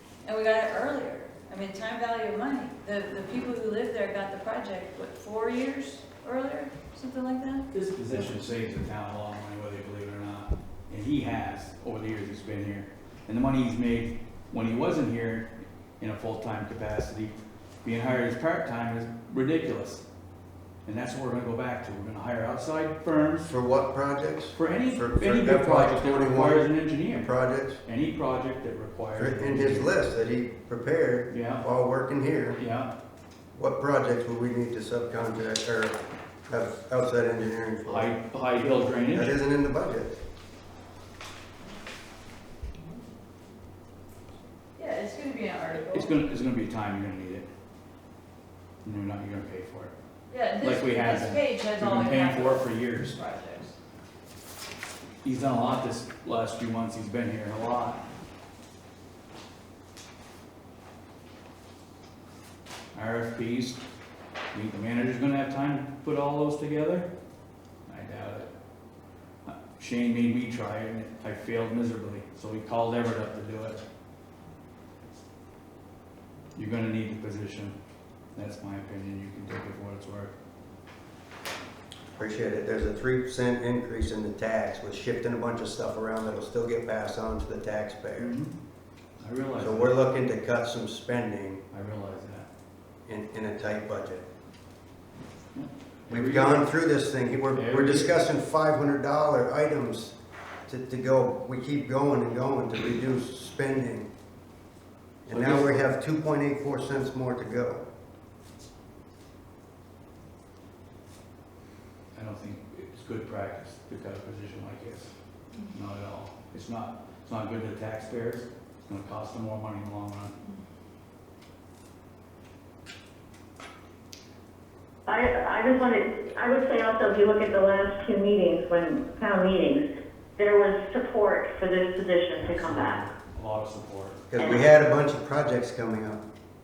And we got it earlier. I mean, time value of money. The, the people who live there got the project, what, four years earlier? Something like that? This position saves the town a lot of money, whether you believe it or not, and he has over the years he's been here. And the money he's made when he wasn't here in a full-time capacity, being hired as part-time is ridiculous. And that's what we're gonna go back to, we're gonna hire outside firms For what projects? for any, For- for any big FY project that 21. requires an engineer. Projects, Any project that requires. an in his engineer. list that he prepared Yeah, while working here, yeah, what projects would we need to subcontract or have outside engineering for? high, high hill That drainage, isn't in the budget. Yeah, it's gonna be an article. it's gonna, it's gonna be a time you're gonna need it. And you're not, you're gonna pay for it. Yeah, this- like we have this been. page We've has been paying for it for years. projects. He's done a lot this last few months, he's been here a lot. RFPs, you think the manager's gonna have time to put all those together? I doubt it. Uh, Shane made me try it, and I failed miserably, so we called Everett up to do it. You're gonna need the position, that's my opinion, you can take it for what it's worth. Appreciate it. There's a three cent increase in the tax with shifting a bunch of stuff around that'll still get passed on to the taxpayer. I realize So we're that, looking to cut some spending I realize that. in, in a tight budget. Every We've year- gone through this thing, we're, Every we're year. discussing five hundred dollar items to, to go, we keep going and going to reduce spending. And So now this- we have two point eight four cents more to go. I don't think it's good practice to cut a position like this, not at all. It's not, it's not good to the taxpayers, it's gonna cost them more money in the long run. I, I just wanted, I would say also, if you look at the last two meetings, when, town meetings, there was support for this position to come back. A lot of support. Cause we had a bunch of projects coming up.